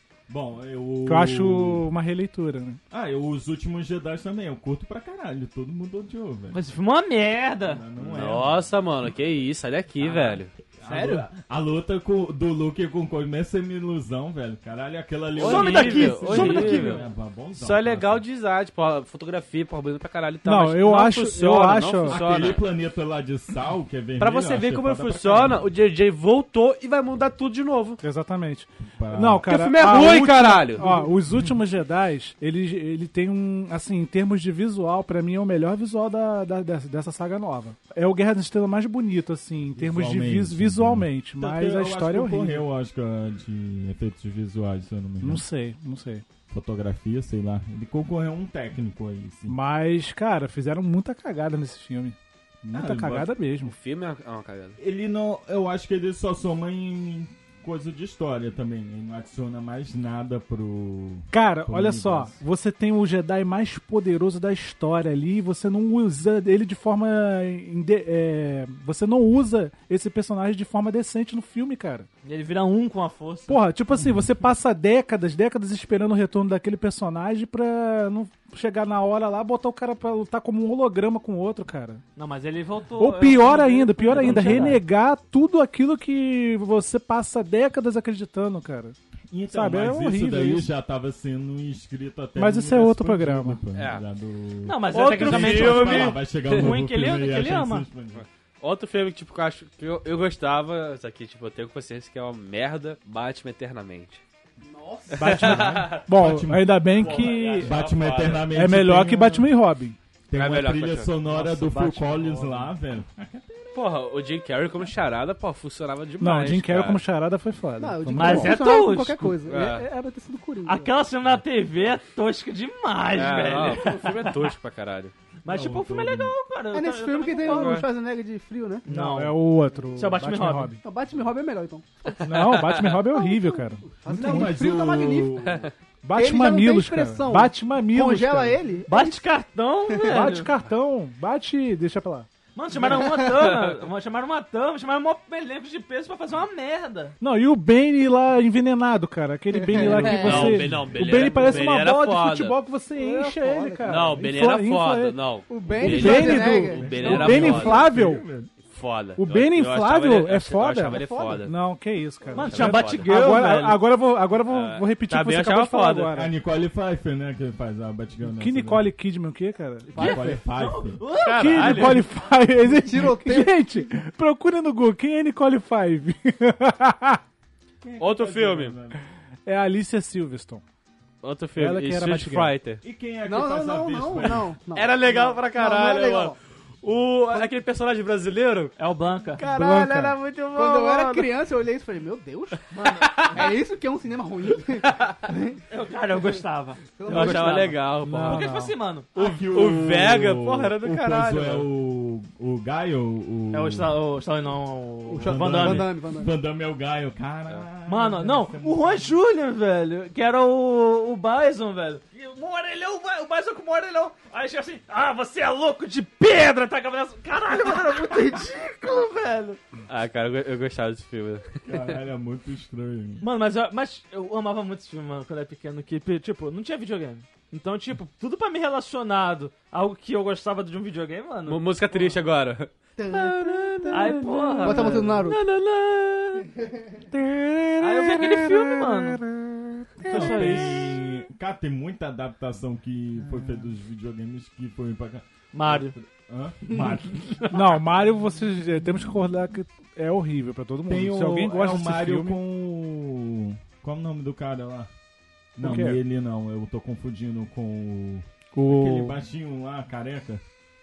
Bom, eu. Que eu acho uma releitura, né? Ah, eu, os últimos Jedi também. Eu curto pra caralho. Todo mundo odiou, velho. Mas esse filme é uma merda. Mas Não é. Nossa, mano, que isso, olha aqui, velho. Sério? A, luta com, do Luke com o Cosmo é uma ilusão, velho. Caralho, aquela ali. é Some horrível, daqui, horrível. some daqui, meu. É, bonzão, Isso é legal cara. de design, tipo, a fotografia, porra, bonito pra caralho e tal. Não, mas eu acho- eu funciona, não acho- funciona. Aquele planeta lá de sal, que é vermelho. né? Pra você eu ver achei como foda pra funciona, caralho. o JJ voltou e vai mudar tudo de novo. Exatamente. Pá. Não, Porque o cara. filme é a ruim, última- caralho. Ó, os últimos Jedi, ele, ele tem um. Assim, em termos de visual, pra mim é o melhor visual da, da- dessa, dessa saga nova. É o Guerra da Estrela mais bonito, assim, em termos de vis, Visualmente, né? Tanto visualmente. Mas que eu a história é acho que horrível. Concorreu, acho que, a de efeitos visuais, se eu não me engano. Não sei, não sei. Fotografia, sei lá. Ele concorreu a um técnico aí, sim. Mas, cara, fizeram muita cagada nesse filme. Muita Ah, cagada mesmo. O filme é uma- é uma cagada. Ele não. Eu acho que ele só soma em coisa de história também. Ele não adiciona mais nada pro. Cara, Pô, olha meu só, Deus. você tem o Jedi mais poderoso da história ali, e você não usa ele de forma. inde- é, você não usa esse personagem de forma decente no filme, cara. Ele vira um com a força. Porra, tipo assim, você passa décadas, décadas esperando o retorno daquele personagem pra não chegar na hora lá, botar o cara pra lutar como um holograma com o outro, cara. Não, mas ele voltou. é, Ou Eu- pior eu- ainda, pior eu- eu- ainda, eu- eu- eu- renegar tudo aquilo que você passa décadas acreditando, cara. Então, Sabe, é mas isso horrível daí isso. já tava sendo inscrito até. Mas no isso é universo outro expandido, programa. pô, É. já do- Não, mas Outro é tecnicamente filme. eu- Vai lá, vai chegar um Ruim novo que ele- filme aí, que a ele gente ama. se expande. Outro filme que, tipo, que eu acho que eu, eu gostava, isso aqui, tipo, eu tenho consciência que é uma merda, Batman Eternamente. Bom, Batman. ainda bem que Batman Rapaz, Eternamente. é melhor tem que um- Batman e Robin. Tem É uma melhor que trilha Batman. sonora Nossa, do Phil Batman. é Collins lá, velho. Porra, o Jim Carrey como charada, pô, funcionava Não, demais. Jim Carrey cara. como charada foi foda. Não, eu Foi digo Mas muito que é bom. funcionava com tosco. qualquer coisa. É. É- Era ter sido Coringa. Aquela cena na TV é tosca demais, É, velho. não, o filme é tosco pra caralho. Mas, tipo, o filme é legal, cara. É nesse filme que tem o Schwarzenegger de frio, né? Não, é o outro. Esse é o Batman e Robin. Então, Batman e Robin é melhor, então. Não, Batman e Robin é horrível, cara. Não, o frio tá magnífico. Ele Bate já não tem mamilos, cara. expressão. Bate mamilos. Congela cara. ele. Bate cartão, velho. É. Bate cartão. Bate. Deixa pra lá. Mano, chamaram uma tama, chamaram uma tama, chamaram um elenco de peso pra fazer uma merda. Não, e o Bane lá envenenado, cara. Aquele Bane lá que É. você. Não, o Bane- não, o Bane o Bane era- parece o Bane uma era bola foda. de futebol que você era enche foda, ele, cara. cara. Não, o Bane era Infla- foda, ele. é não. O Bane O Bane- Bane, Schwarzenegger. do, Bane o era Bane foda. inflável? Foda. O Bane Eu- eu achava ele- inflável é eu achava- Eu foda? achava ele É foda. Não, que isso, cara. é Mano, tinha Foda. Batgirl, agora, velho. agora eu vou, agora eu vou, vou repetir o que também você acabou de Tá achava falar foda. agora. A Nicole Pfeiffer, né? Que faz a Batgirl. Que nessa, Nicole Kidman é o quê, cara? né? Nicole Pfeiffer. Que Caralho. Nicole Five? Tiroteio. Gente, procura no Google. Quem é Nicole Five? Outro filme. é a Alicia Silverstone. Outro filme. Ela que E era Street Batgirl. Fighter. E quem é que Não, não, faz a não, não, Vespa? não, não. Era legal pra é Não, é não caralho, era mano. O, aquele personagem brasileiro. É o Blanca. Caralho, Blanca. era muito bom. Quando eu era mano. criança, eu olhei isso e falei, meu Deus, mano, é isso que é um cinema ruim? Eu, cara, eu gostava. Eu achava legal, pô. Não. Porque, tipo assim, mano, O, o Vega, porra, era do o caralho, coisa é mano. o o, o Gaio, o... É o Stal- o Stallone, não. O, Van Damme. Van Van Damme. Damme, Van Damme. Van Damme é o Gaio, cara. Mano, não, o Juan Júnior, velho, que era o, o Bison, velho. E um orelhão, vai- o Bison com um orelhão. Aí chega assim, ah, você é louco de pedra, tá cabeça. Caralho, mano, era muito ridículo, velho. Ah, cara, eu, eu gostava desse filme. Caralho, é muito estranho. Mano, mas eu, mas eu amava muito esse filme, mano, quando era pequeno, que, tipo, não tinha videogame. Então, tipo, tudo pra me relacionado a algo que eu gostava de um videogame, M- mano. música triste agora. Ai, porra. Bota a música do velho. Naruto. Aí eu vi aquele filme, mano. Foi só isso. Tem... Cara, tem muita adaptação que foi feita dos videogames que foi pra cá. Mario. Hã? Mario. Não, Mario, vocês eh, temos que acordar que é horrível pra todo mundo. Tem o, Se alguém gosta é o desse Mario filme, com o... Qual é o nome do cara lá? Não, quê? ele não. Eu tô confundindo com o... Aquele o... baixinho lá, careca.